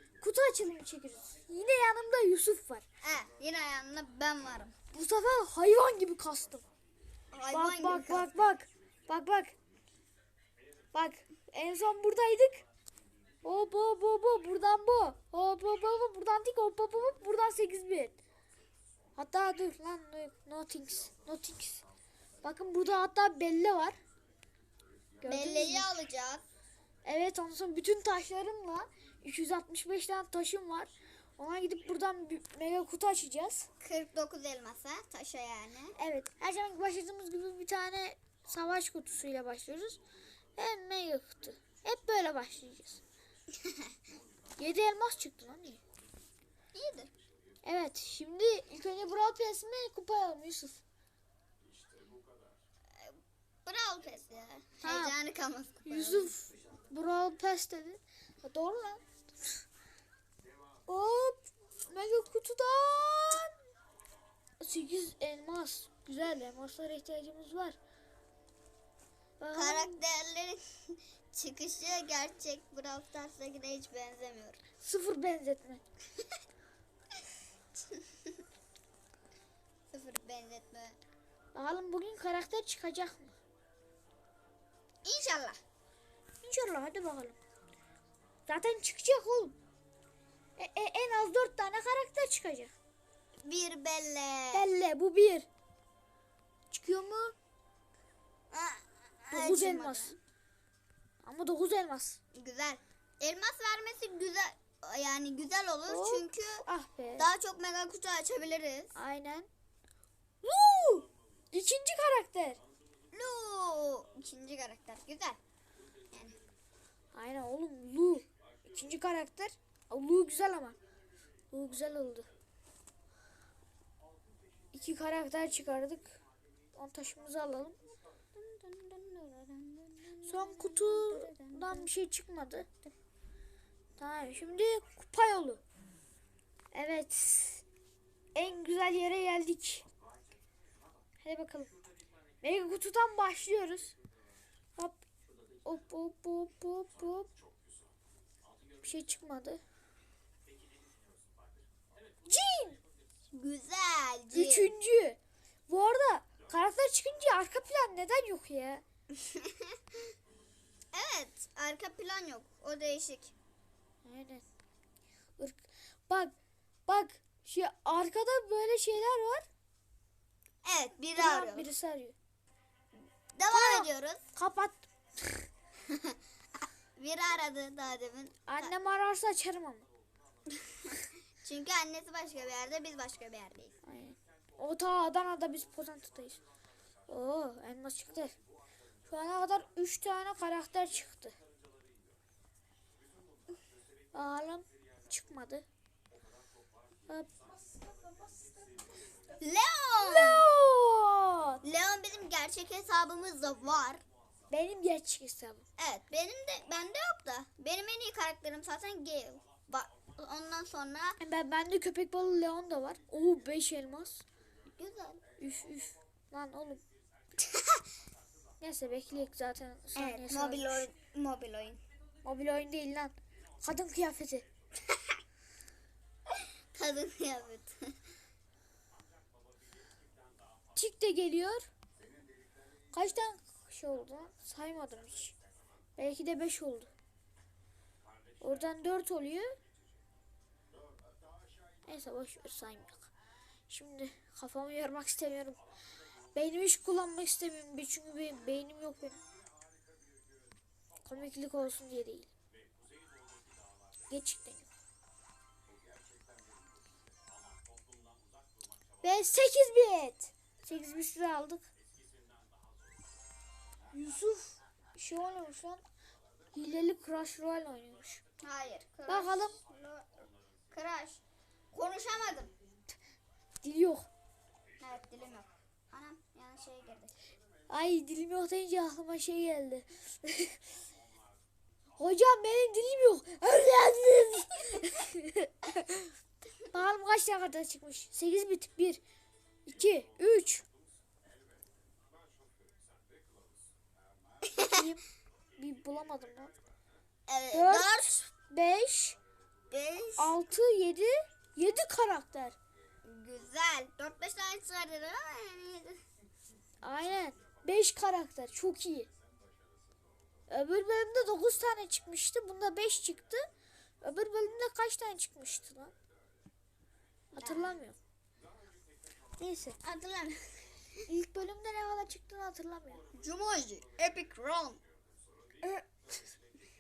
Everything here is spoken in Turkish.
kutu açılımı çekiyoruz. Yine yanımda Yusuf var. He, yine yanında ben varım. Bu sefer hayvan gibi kastım. Hayvan Bak gibi bak kal- bak bak. Bak bak. Bak en son buradaydık. Hop hop hop hop buradan bu. Hop hop hop buradan tik hop hop hop buradan 8000. Hatta dur lan nothings nothings. Bakın burada hatta belle var. Alacağız. Evet ondan sonra bütün taşlarımla 265 tane taşım var. Ona gidip buradan bir mega kutu açacağız. 49 elmasa taşa yani. Evet her zaman başladığımız gibi bir tane savaş kutusuyla başlıyoruz. Ve mega kutu. Hep böyle başlayacağız. 7 elmas çıktı lan iyi. İyidir. Evet şimdi ilk önce Brawl Pass mi kupayalım Yusuf? Brawl Pass ya. Ha. Heyecanı kalmaz. Yusuf Brawl Pass dedi. Ha, doğru lan. Hop mega kutudan 8 elmas. Güzel elmaslara ihtiyacımız var. Bakalım. Karakterlerin çıkışı gerçek Brawl Stars'takine hiç benzemiyor. Sıfır benzetme. Sıfır benzetme. Bakalım bugün karakter çıkacak mı? İnşallah. İnşallah hadi bakalım. Zaten çıkacak oğlum. E, e, en az dört tane karakter çıkacak. Bir belle. Elle bu bir. Çıkıyor mu? Ah, Dokuz açılmadı. elmas. Ama dokuz elmas. Güzel. Elmas vermesi güzel. Yani güzel olur Hop. çünkü Ah be. daha çok mega kutu açabiliriz. Aynen. Lu! İkinci karakter. Lu. İkinci karakter. Güzel. Aynen oğlum Lu. İkinci karakter. Lu güzel ama. Lu güzel oldu. İki karakter çıkardık. On taşımızı alalım. Son kutudan bir şey çıkmadı. Tamam şimdi kupa yolu. Evet. En güzel yere geldik. Hadi bakalım. Mega kutudan başlıyoruz. Hop. Hop hop hop hop hop. Bir şey çıkmadı. Cin. Güzel. Üçüncü. Bu arada karakter çıkınca arka plan neden yok ya? Evet. Arka plan yok. O değişik. Aynen. Irk. Bak bak şey arkada böyle şeyler var. Evet. Biri Tamam, arıyor. birisi arıyor. Ediyoruz. Kapat. Biri aradı daha demin. Annem ararsa açarım ama. Çünkü annesi başka bir yerde biz başka bir yerdeyiz. Aynen. O ta Adana'da biz Pozantı'dayız. Oo elmas çıktı. Şu ana kadar 3 tane karakter çıktı. Bakalım çıkmadı. Hop. Leon. Leon! Leon bizim gerçek hesabımızda var. Benim gerçek hesabım. Evet benim de bende yok da. Benim en iyi karakterim zaten Gale. Bak ondan sonra Ben bende köpek balığı Leon da var. Oo 5 elmas. güzel. Üf üf. Lan oğlum. Neyse bekleyek zaten. Evet saniyesi mobil oyun. Mobil oyun. Mobil oyun değil lan. Kadın kıyafeti. Kadın kıyafet. Tik de geliyor. Kaç tane şey oldu? Saymadım hiç. Belki de 5 oldu. Oradan 4 oluyor. Neyse boş ver saymayalım. Şimdi kafamı yormak istemiyorum. Beynimi hiç kullanmak istemiyorum. Çünkü benim beynim yok benim. Komiklik olsun diye değil. Gerçekten yok. Ve 8 bit. 8 bit lira aldık. Yusuf şey oynuyormuş lan. Hileli Crash Royale oynuyormuş. Hayır. Crash. Bakalım. Crash. Konuşamadım. Dil yok. Evet dilim yok. Anam yanlış şeye girdi. Ay dilim yok deyince aklıma şey geldi. Hocam benim dilim yok. Bakalım kaç tane kadar çıkmış. 8 bit. 1, 2, 3. bakayım. Bir bulamadım lan. Evet. Dört. 4 5, 5 6, 7. 7 karakter. Güzel. 4-5 tane var dedim ama yani. Aynen. 5 karakter. Çok iyi. Öbür bölümde 9 tane çıkmıştı. Bunda 5 çıktı. Öbür bölümde kaç tane çıkmıştı lan? Hatırlamıyorum. Neyse. Hatırlamıyorum. İlk bölümde ne kadar çıktığını hatırlamıyorum. Jumanji Epic Run.